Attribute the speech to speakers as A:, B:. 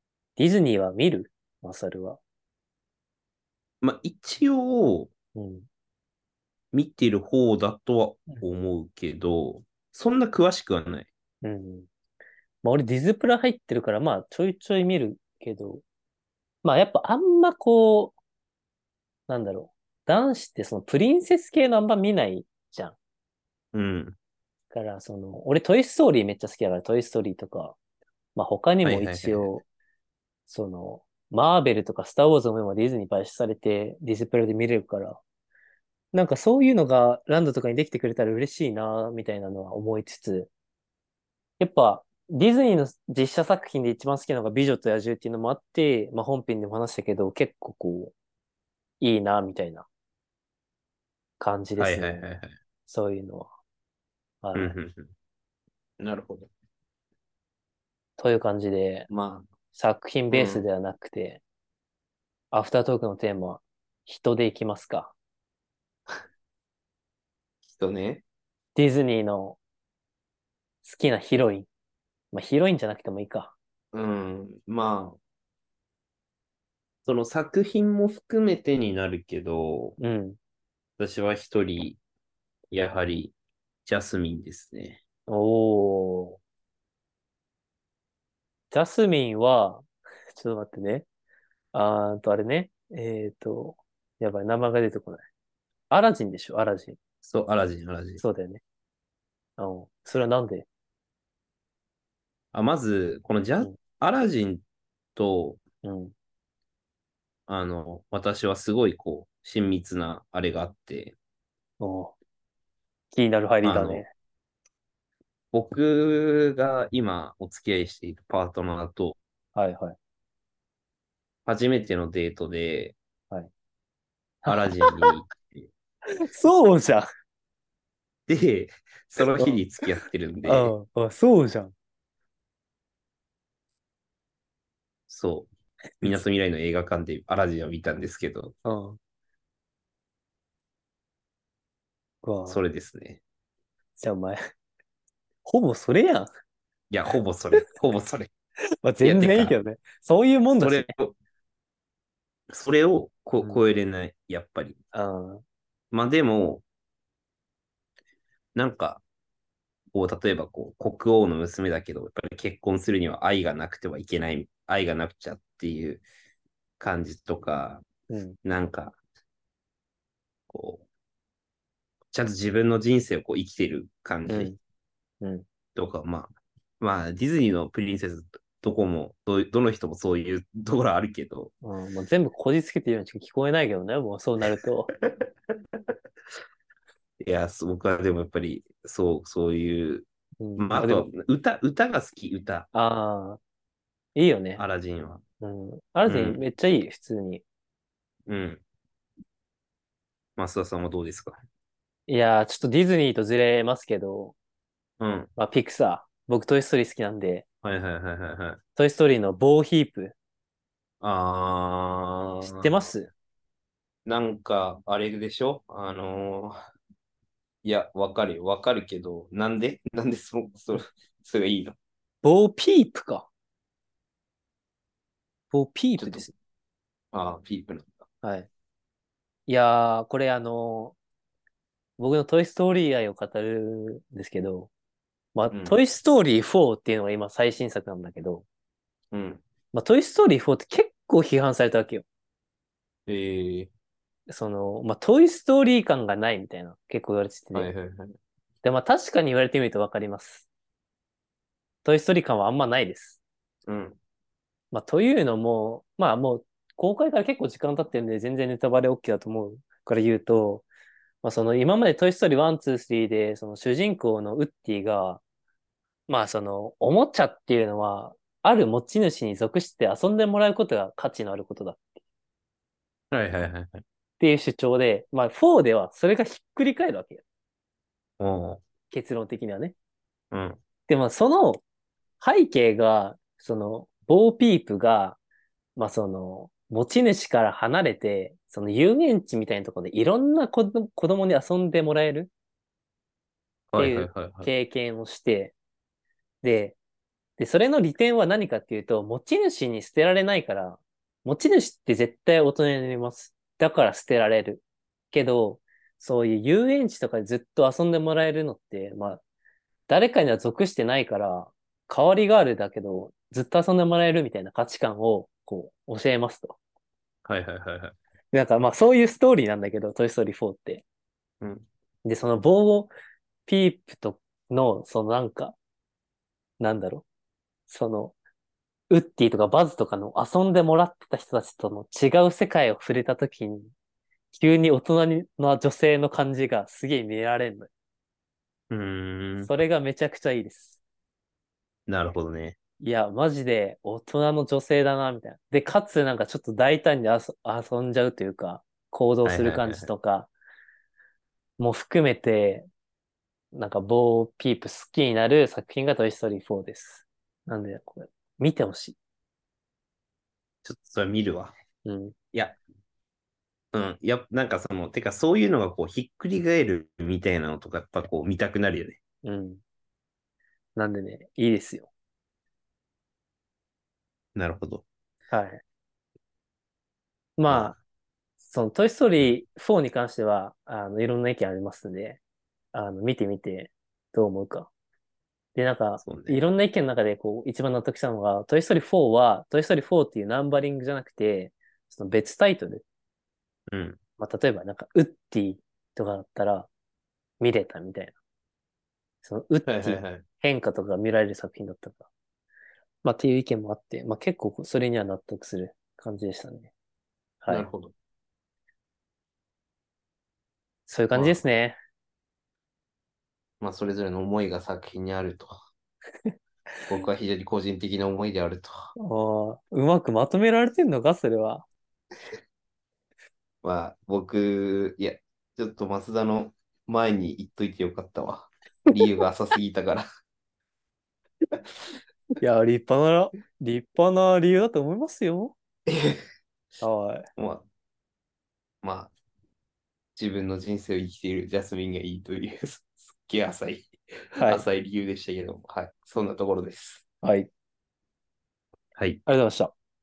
A: ディズニーは見るマサルは。
B: まあ、一応、
A: うん。
B: 見てる方だとは思うけど、そんな詳しくはない。
A: うん。まあ俺ディズプラ入ってるから、まあちょいちょい見るけど、まあやっぱあんまこう、なんだろう。男子ってそのプリンセス系のあんま見ないじゃん。
B: うん。
A: から、その、俺トイストーリーめっちゃ好きだから、トイストーリーとか、まあ他にも
B: はいはいはい
A: 一応、その、マーベルとかスターウォーズも今ディズニー買収されてディスプレイで見れるから、なんかそういうのがランドとかにできてくれたら嬉しいな、みたいなのは思いつつ、やっぱディズニーの実写作品で一番好きなのが美女と野獣っていうのもあって、まあ本編でも話したけど、結構こう、いいな、みたいな感じで
B: はい
A: す
B: はいはいは
A: ね。
B: い。
A: そういうのは。は
B: う
A: い
B: んうんうんなるほど。
A: という感じで、
B: ま
A: 作品ベースではなくて、アフタートークのテーマは、人でいきますか。
B: あ、きっとね。
A: ディズニーの好きなヒロイン。まあ、ヒロインじゃなくてもいいか。
B: うん。まあ、その作品も含めてになるけど、
A: うん。
B: 私は一人、やはり、ジャスミンですね。
A: おー。ジャスミンは、 ちょっと待ってね。あーと、あれね。えっ、ー、と、やばい、名前が出てこない。アラジンでしょ、アラジン。
B: そう、アラジン、アラジン。
A: そうだよね。うん。それはなんで
B: あ、まず、このジャ、
A: うん
B: アラジンと、
A: うん。
B: あの、私はすごい、こう、親密なあれがあって、
A: おー気になる入りだね。
B: 僕が今お付き合いしているパートナーと、
A: はいはい。
B: 初めてのデートで、
A: はい
B: アラジンに行
A: そうじゃん。
B: って、 その日に付き合ってるんで、
A: うん、そうじゃん。
B: そう、みなとみらいの映画館でアラジンを見たんですけど、
A: うん。うわ
B: それですね。
A: じゃあお前、 ほぼそれやん。
B: いや、ほぼそれ、ほぼそれ。
A: まあ、全然いいけどね。そういうもんだ
B: そ
A: しね
B: れ。を、それをこ
A: うん
B: 超えれない、やっぱり。
A: うん。
B: まあでも、なんか、こう、例えばこう、国王の娘だけど、やっぱり結婚するには愛がなくてはいけない、愛がなくちゃっていう感じとか、
A: うん。
B: なんか、こう、ちゃんと自分の人生をこう生きてる
A: う
B: 感
A: ん
B: じ。
A: うん。
B: とか、まあ、まあ、ディズニーのプリンセス、どこも、ど、どの人もそういうところあるけど、
A: うん、もう全部こじつけてるようにしか聞こえないけどね。もうそうなると。
B: いや、そう僕はでもやっぱり、そう、そういう、
A: うん、
B: まあ、あ
A: で
B: とは
A: も、
B: 歌、歌が好き、歌、
A: ああ、いいよね
B: ア。ラジンは。
A: うん。ある
B: う
A: 時
B: ん
A: めっちゃいい、普通に。
B: うん。増田さんはどうですか
A: いやー、ちょっとディズニーとずれますけど、
B: うん。
A: まあ、ピクサー。僕、トイ・ストーリー好きなんで、
B: はいはいはいはいはい。
A: トイ・ストーリーのボーヒープ。
B: あー。
A: 知ってます
B: なんか、あれでしょあのーいや、わかるよ。わかるけど、なんで なんでそ、そ、それがいいの
A: ボーピープか。ボーピープです。
B: ああ、ピープなんだ。
A: はい。いやー、これあのー僕のトイストーリー愛を語るんですけど、まあ、
B: うん
A: トイストーリー4っていうのが今最新作なんだけど、
B: うん。
A: まあ、トイストーリー4って結構批判されたわけよ。
B: ええ
A: その、まあ、トイストーリー感がないみたいな、結構言われてて、
B: はいはいはい。
A: で、まあ、確かに言われてみるとわかります。トイストーリー感はあんまないです。
B: うん。
A: まあ、というのも、まあもう公開から結構時間経ってるんで全然ネタバレ OK だと思うから言うと、まあその今までトイストーリー1、2、3でその主人公のウッディが、まあそのおもちゃっていうのはある持ち主に属して遊んでもらうことが価値のあることだっ
B: はいはいはいはい。
A: ていう主張で、まあ4ではそれがひっくり返るわけよ。
B: おう
A: 結論的にはね。
B: うん。
A: でもその背景が、その、ボーピープが、まあその、持ち主から離れて、その遊園地みたいなところでいろんな子ど子供に遊んでもらえる
B: はいはいはいはい。
A: 経験をして、で、で、それの利点は何かっていうと、持ち主に捨てられないから、持ち主って絶対大人になります。だから捨てられる。けど、そういう遊園地とかでずっと遊んでもらえるのって、まあ、誰かには属してないから、代わりがあるだけど、ずっと遊んでもらえるみたいな価値観を、こう、教えますと。
B: はいはいはいはい。
A: なんかまあそういうストーリーなんだけど、トイ・ストーリー4って。
B: うん
A: で、その棒をピープとの、そのなんか、なんだろう。その、ウッディとかバズとかの遊んでもらってた人たちとの違う世界を触れたときに、急に大人にな女性の感じがすげえ見られるのよ。
B: うーん。
A: それがめちゃくちゃいいです。
B: なるほどね。
A: いや、マジで大人の女性だな、みたいな。で、かつなんかちょっと大胆に遊遊んじゃうというか、行動する感じとか、も含めて、なんか棒ピープ好きになる作品がトイストーリー4です。なんで、これ、見てほし
B: ちょっとそれ見るわ。
A: い。うん。
B: うん。やっなんかその、てかそういうのがこう、ひっくり返るみたいなのとか、やっぱこう、見たくなるよね。
A: うん。なんでね、いいですよ。
B: なるほど。
A: はい。まあ、そのトイストーリー4に関しては、あの、いろんな意見ありますんで、あの、見てみて、どう思うか。で、なんか、
B: そうね。
A: いろんな意見の中でこう一番納得したのが、トイ・ストーリー4は、トイ・ストーリー4っていうナンバリングじゃなくて、その別タイトル。
B: うん。
A: まあ、例えばなんか、ウッディとかだったら、見れたみたいな。そのウッ
B: は
A: デ
B: いはい
A: ィ
B: はい。
A: 変化とかが見られる作品だったから。まあ、っていう意見もあって、まあ結構それには納得する感じでしたね。は
B: なる
A: い。
B: ほど。
A: そういう感じですね。
B: まあ、それぞれの思いが作品にあ ると。僕は非常に個人的な思いであると。
A: ああ、うまくまとめられてんのか、それは。
B: まあ、僕、いや、ちょっと増田の前に言っといてよかったわ。理由が浅すぎたから。
A: いや、立派な、立派な理由だと思いますよ。はい。
B: まあ、まあ、自分の人生を生きているジャスミンがいいという、 すっげえ浅い、
A: はい
B: 浅い理由でしたけども、はい、そんなところです。
A: はい。
B: は
A: あ
B: い、
A: りがとうございました。
B: あ